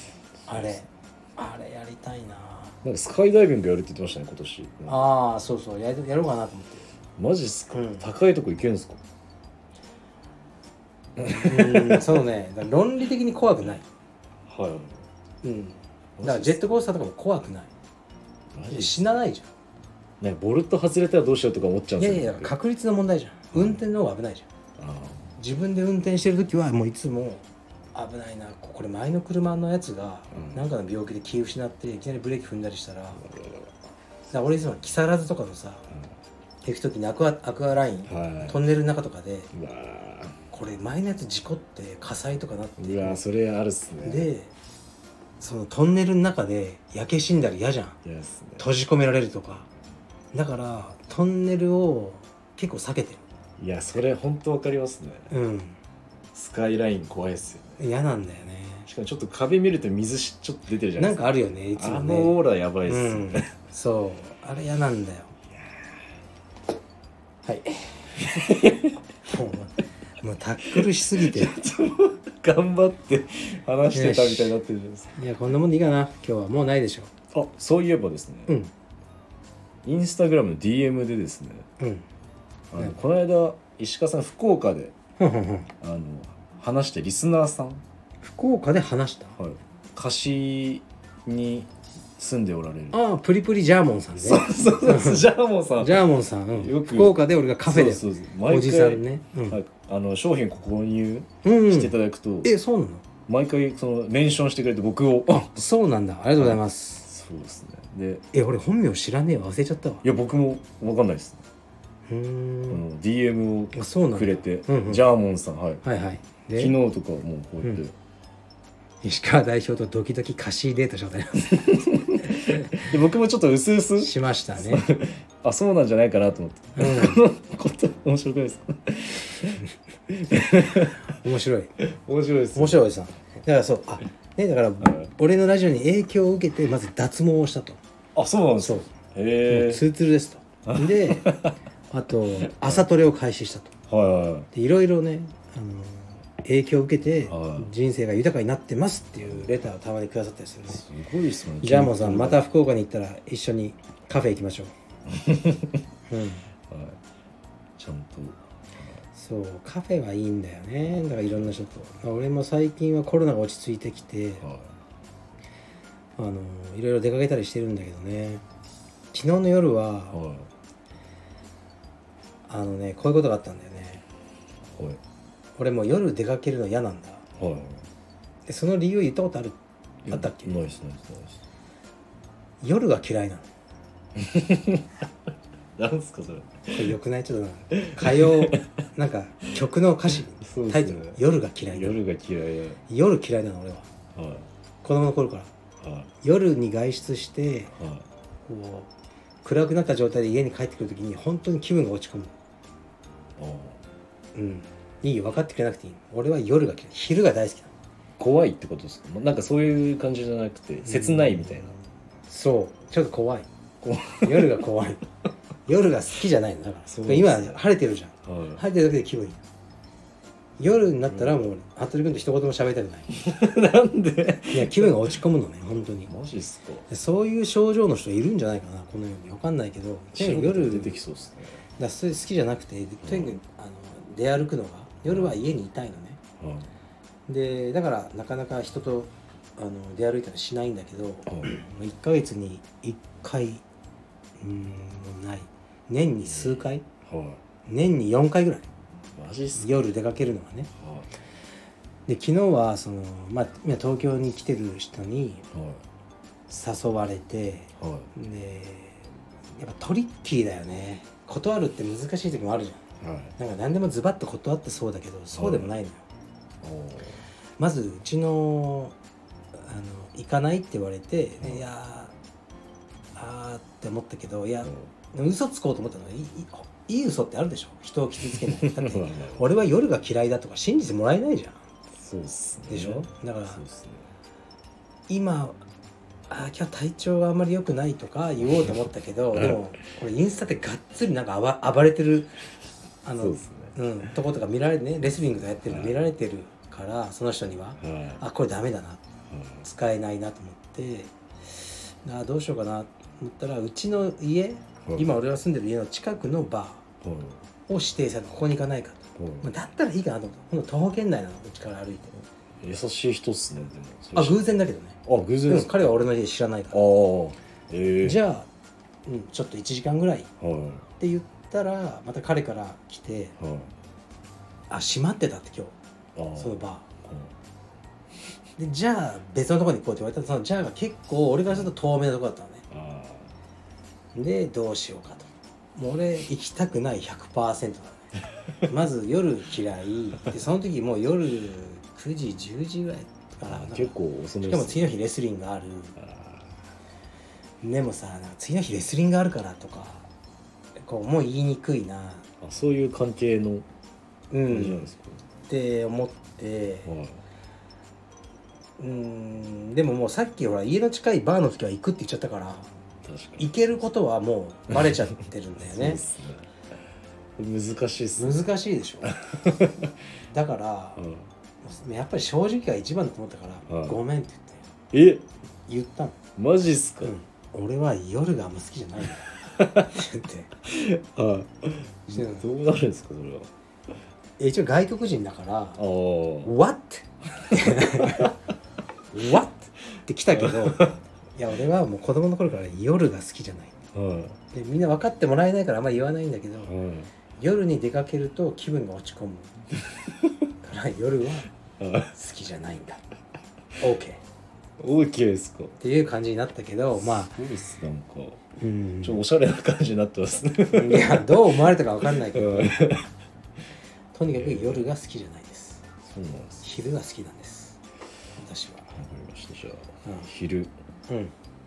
あれあれやりたいななんかスカイダイビングやるって言ってましたね今年ああそうそうやりやろうかなと思ってマジっすか、うん高いとこ行けるんですかうん そうねだから論理的に怖くないはいうんだからジェットコースターとかも怖くないマでジ死なないじゃなんかボルト外れたらどうしようとか思っちゃうんんいでやすいやいや僕確率の問題じゃん運転の方が危ないじゃんあ自分で運転してる時はもういつも危ないなここれ前の車のやつがうんなんかの病気で気を失っていきなりブレーキ踏んだりしたらだかーら俺いつも木更津とかのさ行く時にアクアアクアラインはいトンネルの中とかでうわーこれ前のやつ事故って火災とかなってうわそれあるっすねでそのトンネルの中で焼け死んだら嫌じゃん嫌っすね閉じ込められるとかだからトンネルを結構避けていやそれ本当わかりますねるうんスカイライン怖いっすよね嫌なんだよねしかもちょっと壁見ると水しちょっと出てるじゃないなんですかかあるよねいつあもねのオーラやばいっすようんね、、そうあれ嫌なんだよ はいもうもうタックルしすぎて 頑張って話してたみたいになってるじゃないですかいやこんなもんでいいかな今日はもうないでしょあそういえばですね、うんインスタグラムの DM でですねうんあのうんこの間石川さん福岡でふんふんふんあの話してリスナーさん、福岡で話したはい、歌詞に住んでおられるああプリプリジャーモンさんねそうそうそうそうジャーモンさんジャーモンさん、うんよく福岡で俺がカフェでそうそうそう毎回おじさんね、うんはい、あの商品購入うんしていただくと、えそうなの毎回そのメンションしてくれて僕をあそうなんだありがとうございますそうですねでえ俺本名知らねえわ忘れちゃったわいや僕も分かんないです、うーあんの DM あそうなんをだくれて、うんうんジャーモンさんはいはいはい昨で日とかもうこうやって、うん石川代表とドキドキ貸しデートしたことありますで僕もちょっと薄々しましたねあそうなんじゃないかなと思って うこと面白くないですかん面白い面白いです面白いおじさんだからそうあねだからん俺のラジオに影響を受けてまず脱毛をしたとあそうなんですそかうもうへツルツルです とであと朝トレを開始したとえはいはいはいでいろいろねあの影響を受けてはい人生が豊かになってますっていうレターをたまにくださったりするんですすごいですねジャーモンさんまた福岡に行ったら一緒にカフェ行きましょ う、うん、はい、ちゃんとそうカフェはいいんだよねだからいろんな人と俺も最近はコロナが落ち着いてきてはあのいろいろ出かけたりしてるんだけどね昨日の夜はいはあのねこういうことがあったんだよねいはい俺もう夜出かけるの嫌なんだはいでその理由言ったことあるあったっけナイスナイスナイス夜が嫌いなのこなんすかそれれよくないちょっとなんか歌 謡なんか曲の歌詞そうタでイすトねル「夜が嫌いなの夜が嫌いや夜嫌いなの俺はは子供の頃からいは夜に外出していはいこう暗くなった状態で家に帰ってくる時に本当に気分が落ち込むああうんいいよ分かってくれなくていい俺は夜が嫌い昼が大好きなの怖いってことですかまなんかそういう感じじゃなくて切ないみたいな、そうちょっと怖い怖い夜が怖い夜が好きじゃないのだからそう今晴れてるじゃんはい晴れてるだけで気分いい夜になったらもう服部君と一言も喋りたくない なんでいや気分が落ち込むのね本当にマジっすかそういう症状の人いるんじゃないかなこの世に分かんないけどとにかく夜夜出てきそうですねだそれ好きじゃなくてとにかくあの出歩くのが夜は家にいたいのねはでだからなかなか人とあの出歩いたりしないんだけどいはい1ヶ月に1回うーんない年に数回は年に4回ぐらいいマジっすか夜出かけるのがねはで昨日はその、まあ、今東京に来てる人にいは誘われていはでやっぱトリッキーだよね断るって難しい時もあるじゃんいはいなんか何でもズバッと断ってそうだけどそうでもないのよ、おーまずうちのあの「行かない?」って言われて「うんいやーあー」って思ったけどいやはい嘘つこうと思ったのいいいいい嘘ってあるでしょ人を傷つけないだっ はいてはい俺は夜が嫌いだとか信じてもらえないじゃんそうっすねでしょだからそうっすね今あー今日体調があんまり良くないとか言おうと思ったけどでもこれインスタでがっつりなんか暴暴れてるあそうのっすうんとことか見られてねレスリングとかやってるのはい見られてるからその人にはねはいはあこれダメだな使えないなと思ってあーどうしようかなと思ったらうちの家い今俺が住んでる家の近くのバはいはーを指定されてここに行かないかと、まあ、だったらいいかなと思ってほんと徒歩圏内なのうちから歩いてい優しい人っすねでもあ偶然だけどねあ偶然ででもすか彼は俺の家知らないかあらあええじゃあ、うん、ちょっと1時間ぐらいっはいて言ったらまた彼から来てはいあ閉まってたって今あー日そのバはーでじゃあ別のとこに行こうって言われたらそのじゃあが結構俺からすると透明なとこだったのねいあでどうしようかともう俺行きたくない100%なのね まず夜嫌いでその時もう夜9時10時ぐらいかな結構遅めしでかもす次ねの日レスリングがあるあでもさなんか次の日レスリングがあるからとかこうもう言いにくいなーあそういう関係のう感じなんんでっすか、て思ってはいうんでももうさっきほら家の近いバーの時は行くって言っちゃったから確かに行けることはもうバレちゃってるんだよね そうですね難しいっすね、難しいでしょ だからうんやっぱり正直が一番だと思ったから「うんごめん」ってえ言って言ったの、マジっすか、うん、俺は夜があんま好きじゃないんだ ってはいしてないどうなるんですかそれはえ一応外国人だからあ「あ What? 」What? って来たけ どいや俺はもう子供の頃から夜が好きじゃないはいでみんな分かってもらえないからあんまり言わないんだけどはい夜に出かけると気分が落ち込 むから夜はあ好きじゃないんだ OK っ OK ですかていう感じになったけどまあそうですなんかちうんょっとおしゃれな感じになってますね いやどう思われたか分かんないけどうんそうとにかく夜が好きじゃないですなんです昼が好きなんです私はわかりましたじゃあ、うん昼うん